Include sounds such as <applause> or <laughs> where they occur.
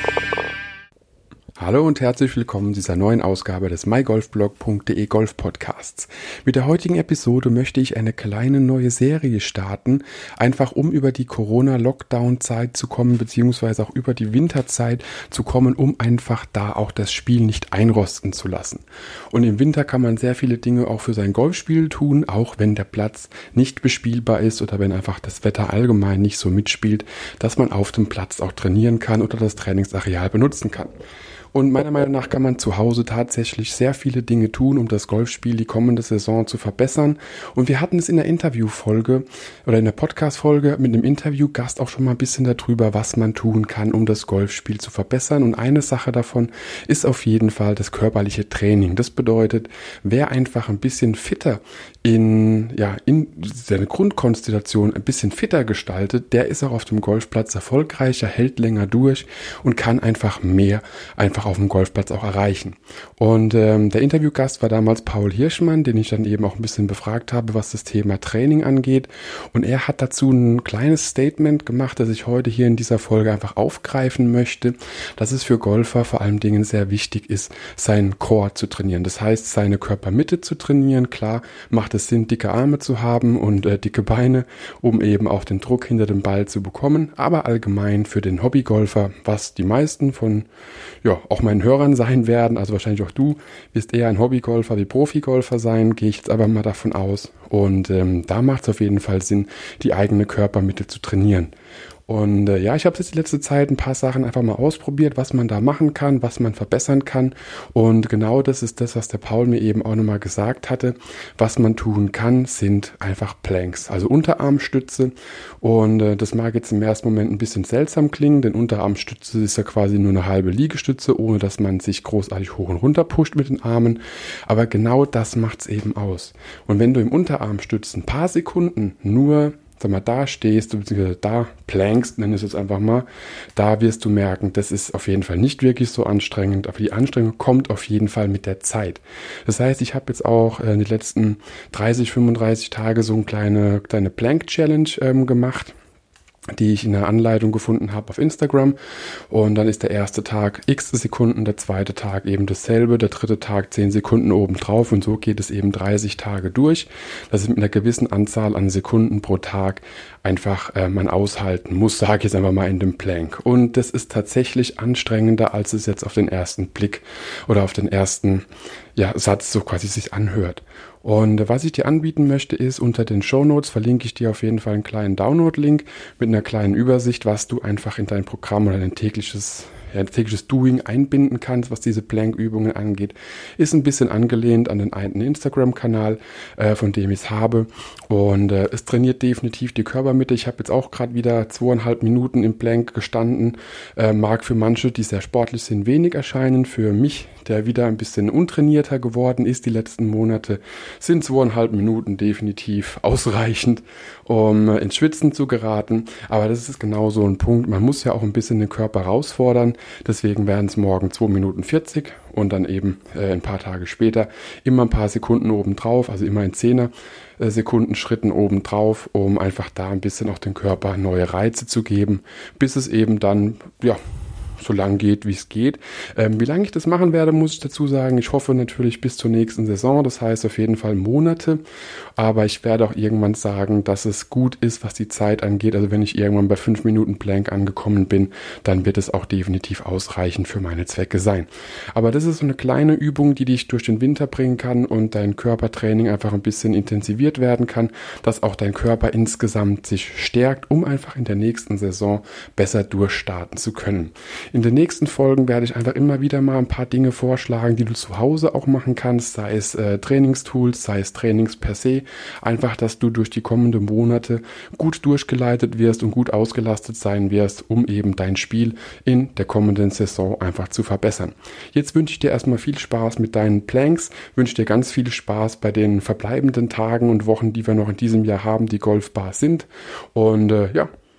Hallo und herzlich willkommen zu dieser neuen Ausgabe des mygolfblog.de Golf Podcasts. Mit der heutigen Episode möchte ich eine kleine neue Serie starten, einfach um über die Corona-Lockdown-Zeit zu kommen, beziehungsweise auch über die Winterzeit zu kommen, um einfach da auch das Spiel nicht einrosten zu lassen. Und im Winter kann man sehr viele Dinge auch für sein Golfspiel tun, auch wenn der Platz nicht bespielbar ist oder wenn einfach das Wetter allgemein nicht so mitspielt, dass man auf dem Platz auch trainieren kann oder das Trainingsareal benutzen kann. Und meiner Meinung nach kann man zu Hause tatsächlich sehr viele Dinge tun, um das Golfspiel die kommende Saison zu verbessern. Und wir hatten es in der Interviewfolge oder in der Podcast-Folge mit einem Interviewgast auch schon mal ein bisschen darüber, was man tun kann, um das Golfspiel zu verbessern. Und eine Sache davon ist auf jeden Fall das körperliche Training. Das bedeutet, wer einfach ein bisschen fitter in, ja, in seine Grundkonstellation ein bisschen fitter gestaltet, der ist auch auf dem Golfplatz erfolgreicher, hält länger durch und kann einfach mehr einfach auf dem Golfplatz auch erreichen. Und ähm, der Interviewgast war damals Paul Hirschmann, den ich dann eben auch ein bisschen befragt habe, was das Thema Training angeht. Und er hat dazu ein kleines Statement gemacht, das ich heute hier in dieser Folge einfach aufgreifen möchte, dass es für Golfer vor allen Dingen sehr wichtig ist, seinen Core zu trainieren. Das heißt, seine Körpermitte zu trainieren. Klar macht es Sinn, dicke Arme zu haben und äh, dicke Beine, um eben auch den Druck hinter dem Ball zu bekommen. Aber allgemein für den Hobbygolfer, was die meisten von ja, auch meinen Hörern sein werden, also wahrscheinlich auch du, wirst eher ein Hobbygolfer wie Profigolfer sein, gehe ich jetzt aber mal davon aus. Und ähm, da macht es auf jeden Fall Sinn, die eigene Körpermitte zu trainieren. Und äh, ja, ich habe jetzt die letzte Zeit ein paar Sachen einfach mal ausprobiert, was man da machen kann, was man verbessern kann. Und genau das ist das, was der Paul mir eben auch nochmal gesagt hatte. Was man tun kann, sind einfach Planks, also Unterarmstütze. Und äh, das mag jetzt im ersten Moment ein bisschen seltsam klingen, denn Unterarmstütze ist ja quasi nur eine halbe Liegestütze, ohne dass man sich großartig hoch und runter pusht mit den Armen. Aber genau das macht's eben aus. Und wenn du im Unterarmstützen ein paar Sekunden nur sag mal, da stehst, beziehungsweise da plankst, nenne es jetzt einfach mal, da wirst du merken, das ist auf jeden Fall nicht wirklich so anstrengend, aber die Anstrengung kommt auf jeden Fall mit der Zeit. Das heißt, ich habe jetzt auch äh, in den letzten 30, 35 Tage so eine kleine, kleine Plank-Challenge ähm, gemacht die ich in der Anleitung gefunden habe auf Instagram. Und dann ist der erste Tag x Sekunden, der zweite Tag eben dasselbe, der dritte Tag 10 Sekunden obendrauf und so geht es eben 30 Tage durch. Das ist mit einer gewissen Anzahl an Sekunden pro Tag einfach äh, man aushalten muss, <laughs> sage ich jetzt einfach mal in dem Plank. Und das ist tatsächlich anstrengender, als es jetzt auf den ersten Blick oder auf den ersten ja, Satz so quasi sich anhört. Und was ich dir anbieten möchte, ist unter den Show Notes verlinke ich dir auf jeden Fall einen kleinen Download-Link mit einer kleinen Übersicht, was du einfach in dein Programm oder dein tägliches tägliches Doing einbinden kannst, was diese Plank-Übungen angeht, ist ein bisschen angelehnt an den einen Instagram-Kanal, äh, von dem ich es habe. Und äh, es trainiert definitiv die Körpermitte. Ich habe jetzt auch gerade wieder zweieinhalb Minuten im Plank gestanden. Äh, mag für manche, die sehr sportlich sind, wenig erscheinen. Für mich, der wieder ein bisschen untrainierter geworden ist die letzten Monate, sind zweieinhalb Minuten definitiv ausreichend, um äh, ins Schwitzen zu geraten. Aber das ist genau so ein Punkt. Man muss ja auch ein bisschen den Körper herausfordern. Deswegen werden es morgen 2 Minuten 40 und dann eben äh, ein paar Tage später immer ein paar Sekunden obendrauf, also immer in 10er äh, Sekunden Schritten obendrauf, um einfach da ein bisschen auch den Körper neue Reize zu geben, bis es eben dann, ja, so lang geht, wie es geht. Ähm, wie lange ich das machen werde, muss ich dazu sagen. Ich hoffe natürlich bis zur nächsten Saison. Das heißt auf jeden Fall Monate. Aber ich werde auch irgendwann sagen, dass es gut ist, was die Zeit angeht. Also wenn ich irgendwann bei fünf Minuten Plank angekommen bin, dann wird es auch definitiv ausreichend für meine Zwecke sein. Aber das ist so eine kleine Übung, die dich durch den Winter bringen kann und dein Körpertraining einfach ein bisschen intensiviert werden kann, dass auch dein Körper insgesamt sich stärkt, um einfach in der nächsten Saison besser durchstarten zu können. In den nächsten Folgen werde ich einfach immer wieder mal ein paar Dinge vorschlagen, die du zu Hause auch machen kannst, sei es äh, Trainingstools, sei es Trainings per se. Einfach, dass du durch die kommenden Monate gut durchgeleitet wirst und gut ausgelastet sein wirst, um eben dein Spiel in der kommenden Saison einfach zu verbessern. Jetzt wünsche ich dir erstmal viel Spaß mit deinen Planks, wünsche dir ganz viel Spaß bei den verbleibenden Tagen und Wochen, die wir noch in diesem Jahr haben, die Golfbar sind. Und äh, ja,